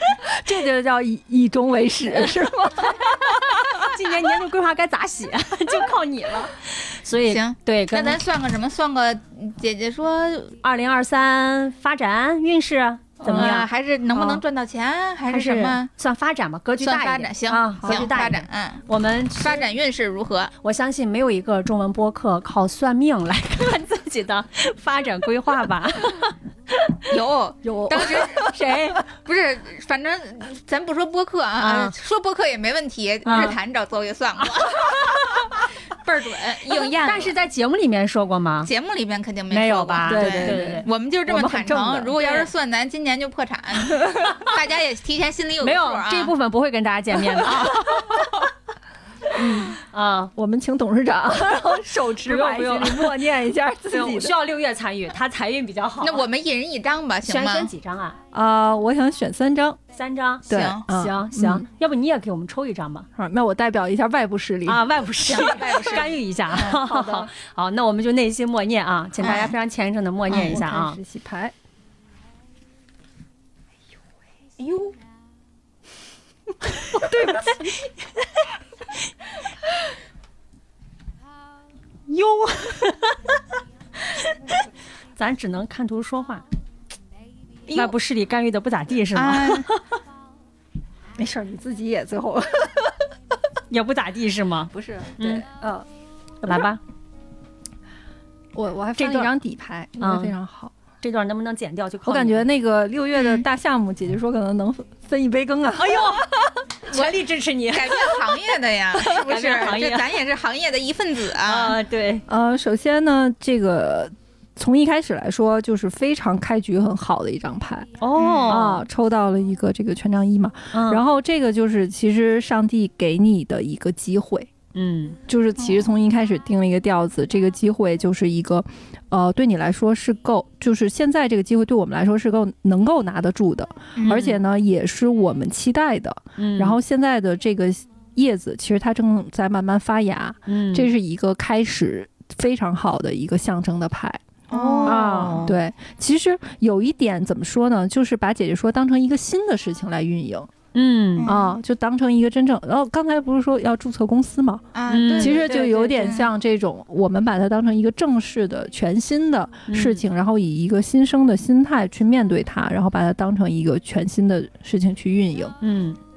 这就叫以以终为始，是吗？ 今年年度规划该咋写， 就靠你了。所以行，对，那跟咱算个什么？算个姐姐说二零二三发展运势怎么样啊？还是能不能哦赚到钱？还还是什么？算发展吧，格局算大发一点展，行啊，格局行，大发一展点。， 嗯，我们发展运势如何？我相信没有一个中文播客靠算命来 看自己的发展规划吧？ 有，有当时谁？不是，反正咱不说播客啊，啊说播客也没问题。啊日坛找邹也 算过，倍儿准，应验了。但是在节目里面说过吗？节目里边肯定没有说过吧？对对对对对。我们就是这么我们坦很正诚的，如果要是对算，咱今年就 破产，大家也提前心里有个没数有啊。这部分不会跟大家见 面的啊。啊，我们请董事长，然后手持不用白不用心里默念 一下自对，己我的需要六月参与，他财运比较好。那我们一人一张吧，行选吗？选几张啊？啊、我想选三张，三张。对，行嗯行嗯行，要不你也给我们抽一张吧？好，那我代表一下外部势力啊，外部势力，外部势 力干预一下。好 好好，那我们就内心默念啊，请大家非常虔诚的默念一下啊。洗牌。哟，咱只能看图说话。哎外部势力干预的不咋地是吗？啊， 没事儿，你自己也最后？也不咋地是吗 不是对对，呃，来吧，我我还这放了一段张底牌，我觉得嗯非常好。这段能不能剪掉就靠我感你觉了那个六月的大项目，姐姐说可能能分一杯羹啊。 哎呦， 全力支持你改变行业的 呀，是不是？改变行业呃这咱也是行业的一份子啊。啊！对，呃，首先呢，这个从一开始来说就是非常开局很好的一张牌哦，啊，抽到了一个这个权杖一嘛，嗯然后这个就是其实上帝给你的一个机会，嗯就是其实从一开始定了一个调子，这个机会就是一个，呃，对你来说是够，就是现在这个机会对我们来说是够能够拿得住的，嗯而且呢也是我们期待的。嗯，然后现在的这个叶子其实它正在慢慢发芽，嗯这是一个开始。非常好的一个象征的牌哦，啊哦对。其实有一点怎么说呢，就是把姐姐说当成一个新的事情来运营嗯啊，就当成一个真正。然后刚才不是说要注册公司嘛，啊，嗯对其实对就对有对点像这种，我们把它当成一个正式的、全新的嗯嗯事情，然后以一个新生的心态去面对它，然后把它当成一个全新的事情去运营。嗯